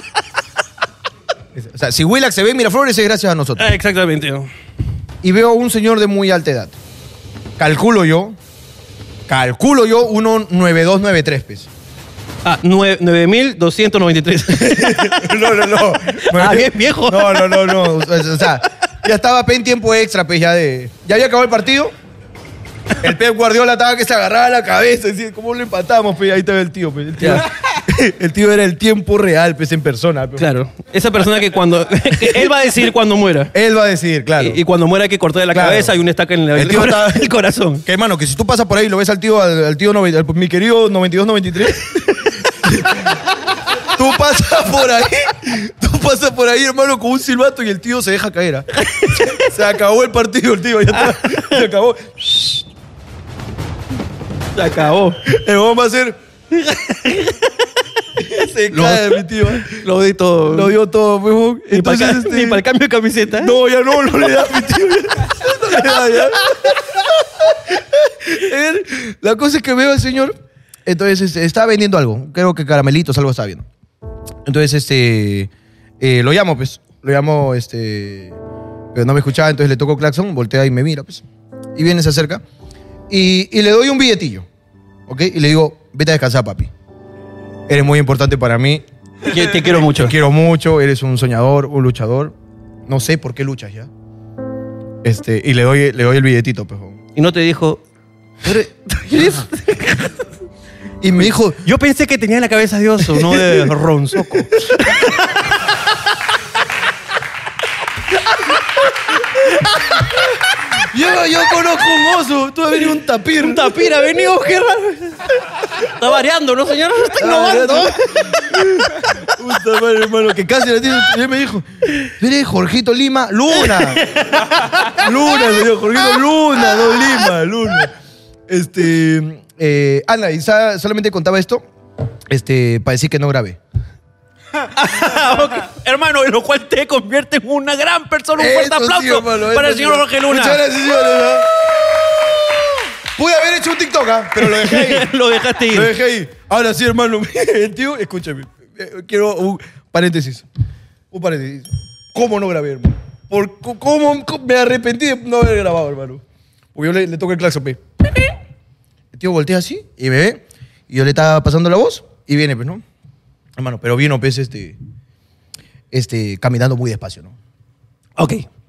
o sea, si Willax se ve en Miraflores es gracias a nosotros. Ah, exactamente. Y veo a un señor de muy alta edad. Calculo yo, calculo yo 19293 pesos. Ah, nue- 9293. No, no, no. Ah, bien viejo. No, no, no, no. O sea, ya estaba pe en tiempo extra, pues ya de. Ya había acabado el partido. El Pep Guardiola estaba que se agarraba la cabeza. Decía, ¿cómo lo empatamos? Pues ahí estaba el tío. Pues. El, tío Ya. el tío era el tiempo real, pues en persona. pe. claro. Esa persona que cuando. que él va a decir cuando muera. Él va a decidir, claro. Y, y cuando muera hay que cortarle la Claro. cabeza y un estaca en la- El tío está- el corazón. Que hermano, que si tú pasas por ahí y lo ves al tío, al, al tío, noven- al- mi querido 92-93. tú pasas por ahí, tú pasas por ahí, hermano, con un silbato y el tío se deja caer. ah. se acabó el partido, el tío, ya está, se acabó. Se acabó. El huevón va a ser. se cae, mi tío. ¿eh? Lo di todo. Lo dio todo, pues, huevón. Ni para Entonces, este, el cambio de camiseta. No, ya no, no le da, mi tío. ya. No le da, ya. A ver, La cosa es que veo al señor. Entonces, este, está vendiendo algo. Creo que caramelitos, algo está viendo. Entonces, este. eh, lo llamo, pues. Lo llamo, este. Pero no me escuchaba, entonces le toco claxon, voltea y me mira, pues. Y viene, se acerca. Y, y le doy un billetillo. ¿Ok? Y le digo, vete a descansar, papi. Eres muy importante para mí. Te, te quiero mucho. Te quiero mucho, eres un soñador, un luchador. No sé por qué luchas ya. Este, y le doy, le doy el billetito, pues. pejón. Y no te dijo. Y me dijo, Yo pensé que tenía la cabeza de oso, no de ronzoco. Yo, yo conozco un oso. Tú has venido un tapir. Un tapir ha venido, qué raro. Está variando, ¿no, señor? Está innovando. Ah, Puta madre, hermano, que casi la tiene. Él me dijo, mire, Jorgito Lima, Luna. Luna, señor, Jorgito Luna, no Lima, Luna. Este, eh, Ana, y sa- solamente contaba esto este, para decir que no grabé. Ah, ok. Hermano, y lo cual te convierte en una gran persona. Un fuerte Eso sí, aplauso hermano, para el eso sí. señor Jorge Luna. Muchas gracias, señores. ¿no? Pude haber hecho un TikTok, ¿ah? pero lo dejé ahí. lo dejaste Lo ir. dejé ahí. Ahora sí, hermano. El tío, escúchame. Eh, Quiero un paréntesis. Un paréntesis. ¿Cómo no grabé, hermano? ¿Por cu- ¿Cómo, cómo me arrepentí de no haber grabado, hermano? Porque yo le, le toco el claxon, pe. El tío voltea así y me ve. Y yo le estaba pasando la voz y viene, pues, ¿no? Hermano, pero vino, pues, este... Este, caminando muy despacio, ¿no? Ok.